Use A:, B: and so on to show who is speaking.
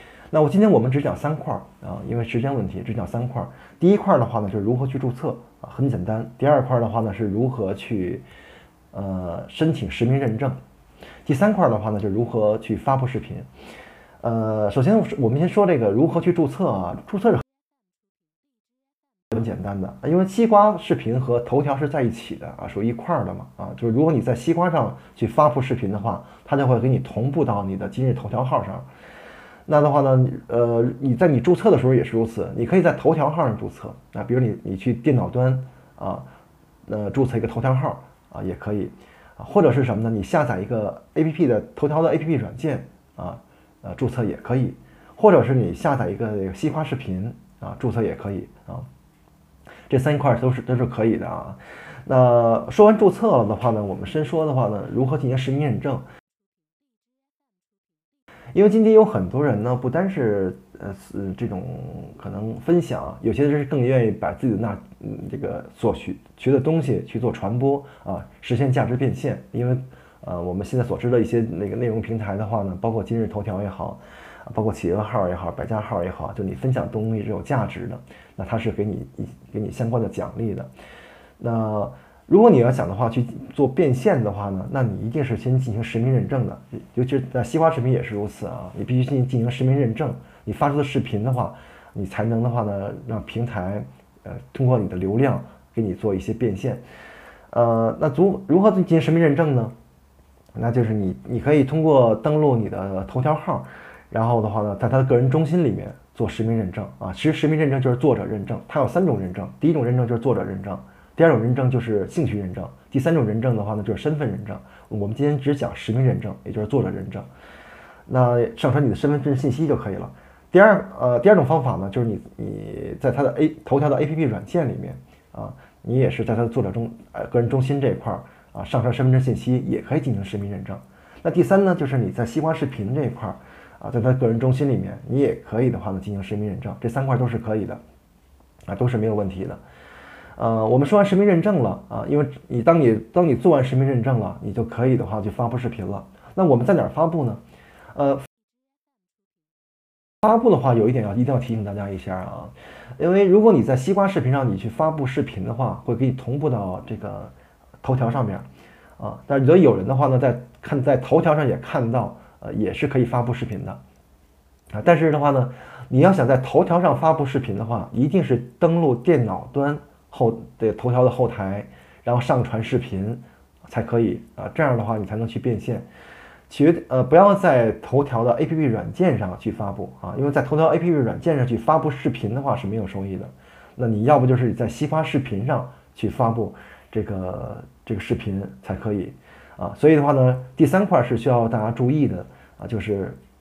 A: 那我今天我们只讲三块儿啊，因为时间问题，只讲三块儿。第一块的话呢，就是如何去注册。啊，很简单。第二块的话呢，是如何去呃申请实名认证。第三块的话呢，就是如何去发布视频。呃，首先我们先说这个如何去注册啊，注册是简单的，因为西瓜视频和头条是在一起的啊，属于一块儿的嘛啊，就是如果你在西瓜上去发布视频的话，它就会给你同步到你的今日头条号上。那的话呢，呃，你在你注册的时候也是如此，你可以在头条号上注册啊，比如你你去电脑端啊，呃，注册一个头条号啊，也可以啊，或者是什么呢？你下载一个 A P P 的头条的 A P P 软件啊，呃，注册也可以，或者是你下载一个西瓜视频啊，注册也可以啊，这三块都是都是可以的啊。那说完注册了的话呢，我们先说的话呢，如何进行实名认证？因为今天有很多人呢，不单是呃是这种可能分享，有些人是更愿意把自己的那嗯这个所学学的东西去做传播啊，实现价值变现。因为呃我们现在所知的一些那个内容平台的话呢，包括今日头条也好，包括企鹅号也好，百家号也好，就你分享东西是有价值的，那它是给你给你相关的奖励的。那如果你要想的话去做变现的话呢，那你一定是先进行实名认证的，尤其是在西瓜视频也是如此啊，你必须进进行实名认证，你发出的视频的话，你才能的话呢，让平台呃通过你的流量给你做一些变现。呃，那如如何进行实名认证呢？那就是你你可以通过登录你的头条号，然后的话呢，在他的个人中心里面做实名认证啊。其实实名认证就是作者认证，它有三种认证，第一种认证就是作者认证。第二种认证就是兴趣认证，第三种认证的话呢就是身份认证。我们今天只讲实名认证，也就是作者认证。那上传你的身份证信息就可以了。第二，呃，第二种方法呢，就是你你在它的 A 头条的 APP 软件里面啊，你也是在它的作者中呃个人中心这一块儿啊上传身份证信息也可以进行实名认证。那第三呢，就是你在西瓜视频这一块儿啊，在它个人中心里面你也可以的话呢进行实名认证，这三块都是可以的啊，都是没有问题的。呃，我们说完实名认证了啊，因为你当你当你做完实名认证了，你就可以的话去发布视频了。那我们在哪儿发布呢？呃，发布的话有一点要一定要提醒大家一下啊，因为如果你在西瓜视频上你去发布视频的话，会给你同步到这个头条上面啊。但是有人的话呢，在看在头条上也看到，呃，也是可以发布视频的啊。但是的话呢，你要想在头条上发布视频的话，一定是登录电脑端。后的头条的后台，然后上传视频才可以啊，这样的话你才能去变现。绝呃不要在头条的 APP 软件上去发布啊，因为在头条 APP 软件上去发布视频的话是没有收益的。那你要不就是在西瓜视频上去发布这个这个视频才可以啊。所以的话呢，第三块是需要大家注意的啊，就是